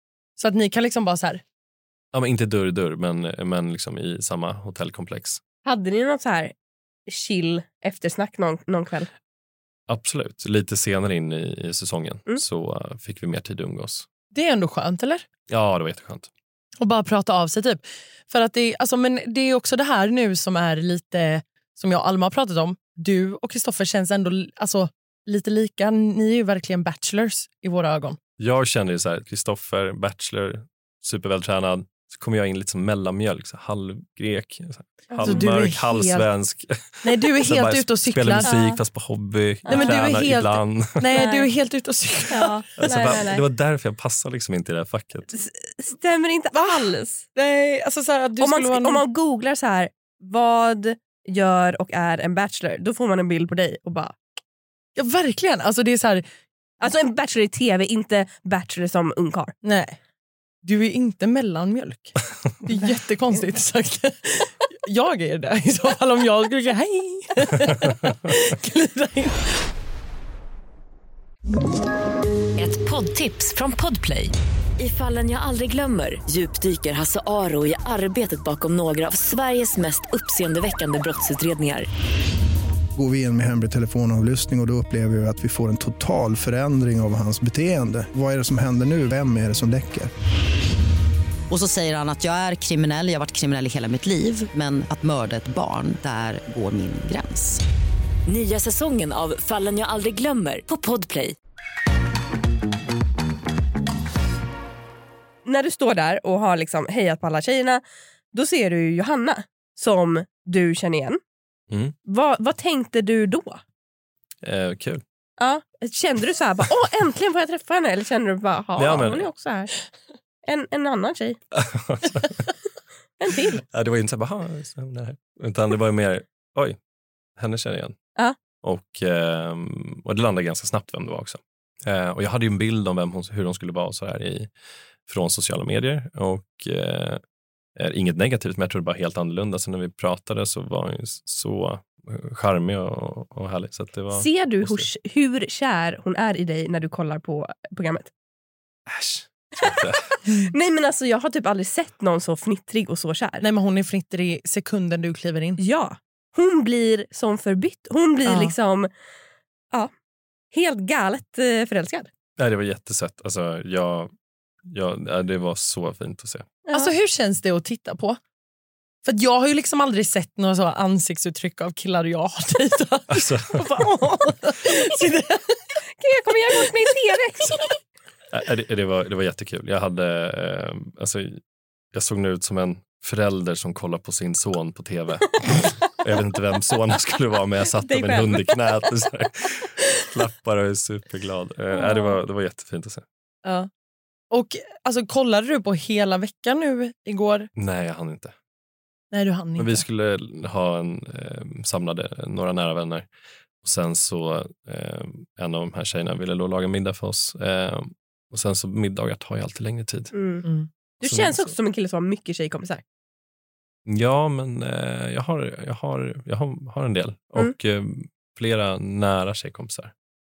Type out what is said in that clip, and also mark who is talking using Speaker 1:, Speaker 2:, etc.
Speaker 1: Så att ni kan liksom bara så här...
Speaker 2: Ja, men inte dörr i dörr, men, men liksom i samma hotellkomplex.
Speaker 3: Hade ni något så här chill eftersnack någon, någon kväll?
Speaker 2: Absolut. Lite senare in i, i säsongen
Speaker 3: Mm.
Speaker 2: så eh, fick vi mer tid att umgås.
Speaker 1: Det är ändå skönt, eller?
Speaker 2: Ja, det var jätteskönt.
Speaker 1: Och bara prata av sig. typ. För att det, alltså, men det är också det här nu som är lite, som jag och Alma har pratat om. Du och Kristoffer känns ändå alltså, lite lika. Ni är ju verkligen bachelors i våra ögon.
Speaker 2: Jag kände ju så här, Kristoffer, bachelor, supervältränad. Så kom jag in lite som mellanmjölk, så här, halvgrek, så här,
Speaker 1: Alltså, du är
Speaker 2: halvmörk,
Speaker 1: helt-
Speaker 2: halvsvensk.
Speaker 1: Nej, du är
Speaker 2: Sen bara
Speaker 1: helt ute och
Speaker 2: Spelar
Speaker 1: cyklar.
Speaker 2: musik fast på hobby.
Speaker 1: Nej,
Speaker 2: Jag
Speaker 1: men du är
Speaker 2: tränar
Speaker 1: helt-
Speaker 2: ibland.
Speaker 1: Nej, du är helt ute och cyklar.
Speaker 2: Alltså, bara, Det var därför jag passade liksom inte i det här facket.
Speaker 3: Stämmer inte alls.
Speaker 1: Nej, alltså så här, att du
Speaker 3: Om man,
Speaker 1: skulle vara
Speaker 3: sk-
Speaker 1: någon-
Speaker 3: om man googlar så här, vad gör och är en bachelor? Då får man en bild på dig och bara...
Speaker 1: Ja, verkligen. Alltså, det är så här,
Speaker 3: Alltså en bachelor i tv, inte bachelor som ungkarl.
Speaker 1: nej. Du är inte mellanmjölk. Det är jättekonstigt sagt. Jag är det i så fall om jag skulle säga hej. Glida in.
Speaker 4: Ett poddtips från Podplay. I fallen jag aldrig glömmer djupdyker Hasse Aro i arbetet bakom några av Sveriges mest uppseendeväckande brottsutredningar.
Speaker 5: Går vi in med hemlig telefonavlyssning och, och då upplever vi att vi får en total förändring av hans beteende. Vad är det som händer nu? Vem är det som läcker?
Speaker 6: Och så säger han att jag är kriminell, jag har varit kriminell i hela mitt liv men att mörda ett barn, där går min gräns.
Speaker 4: Nya säsongen av Fallen jag aldrig glömmer på Podplay.
Speaker 3: När du står där och har liksom hejat på alla tjejerna, då ser du ju Johanna som du känner igen.
Speaker 2: Mm.
Speaker 3: Vad, vad tänkte du då?
Speaker 2: Eh, kul.
Speaker 3: Ja. Kände du så här, bara, åh äntligen får jag träffa henne? Eller kände du bara, ja,
Speaker 2: Ja, men-
Speaker 3: hon är också här. En, en annan tjej. En till.
Speaker 2: Ja, det var ju inte så här, "Jaha, så hon är här." Utan det var ju mer, oj, henne känner jag igen.
Speaker 3: Ja.
Speaker 2: Och, ehm, och det landade ganska snabbt vem det var också. Eh, och jag hade ju en bild om vem hon, hur hon skulle vara och så här i, från sociala medier. Och eh, eh, inget negativt, men jag tror det bara helt annorlunda. Sen när vi pratade så var hon ju så eh, charmig och, och härlig. Så att det var,
Speaker 3: Ser du hur,
Speaker 2: positivt.
Speaker 3: hur kär hon är i dig när du kollar på programmet?
Speaker 2: äsch. tror jag inte.
Speaker 3: Nej men alltså jag har typ aldrig sett någon så fnittrig och så kär.
Speaker 1: Nej, men hon är fnittrig sekunden du kliver in.
Speaker 3: Ja. Hon blir som förbytt. Hon blir
Speaker 1: Ja.
Speaker 3: liksom ja, helt galet eh, förälskad.
Speaker 2: Nej, det var jättesött. Alltså, jag, jag, ja, det var så fint att se.
Speaker 1: Alltså hur känns det att titta på? För att jag har ju liksom aldrig sett några så ansiktsuttryck av killar jag har dejtat.
Speaker 2: Alltså,
Speaker 1: Och bara, åh. Så det-
Speaker 3: Gud, jag kommer göra bort mig i tv!
Speaker 2: Ja, Det, det, var, det var jättekul. Jag, hade, eh, alltså, jag såg nu ut som en förälder som kollar på sin son på tv. jag vet inte vem sonen skulle vara, men jag satte
Speaker 3: Dig
Speaker 2: min
Speaker 3: själv.
Speaker 2: hund i knät och så här, klappar och är superglad. Eh, ja, det, var, det var jättefint att se.
Speaker 1: Och alltså, kollade du på hela veckan nu igår?
Speaker 2: Nej, jag hann inte.
Speaker 1: Nej, du hann
Speaker 2: Men
Speaker 1: inte.
Speaker 2: vi skulle ha en, eh, samlade några nära vänner. Och sen så eh, en av de här tjejerna ville då laga middag för oss. Eh, och sen så middagar tar ju alltid längre tid.
Speaker 1: Mm.
Speaker 3: Du
Speaker 2: Så-
Speaker 3: känns också som en kille som har mycket tjejkompisar.
Speaker 2: Ja, men eh, jag, har, jag, har, jag har, har en del.
Speaker 3: Mm.
Speaker 2: Och eh, flera nära tjejkompisar.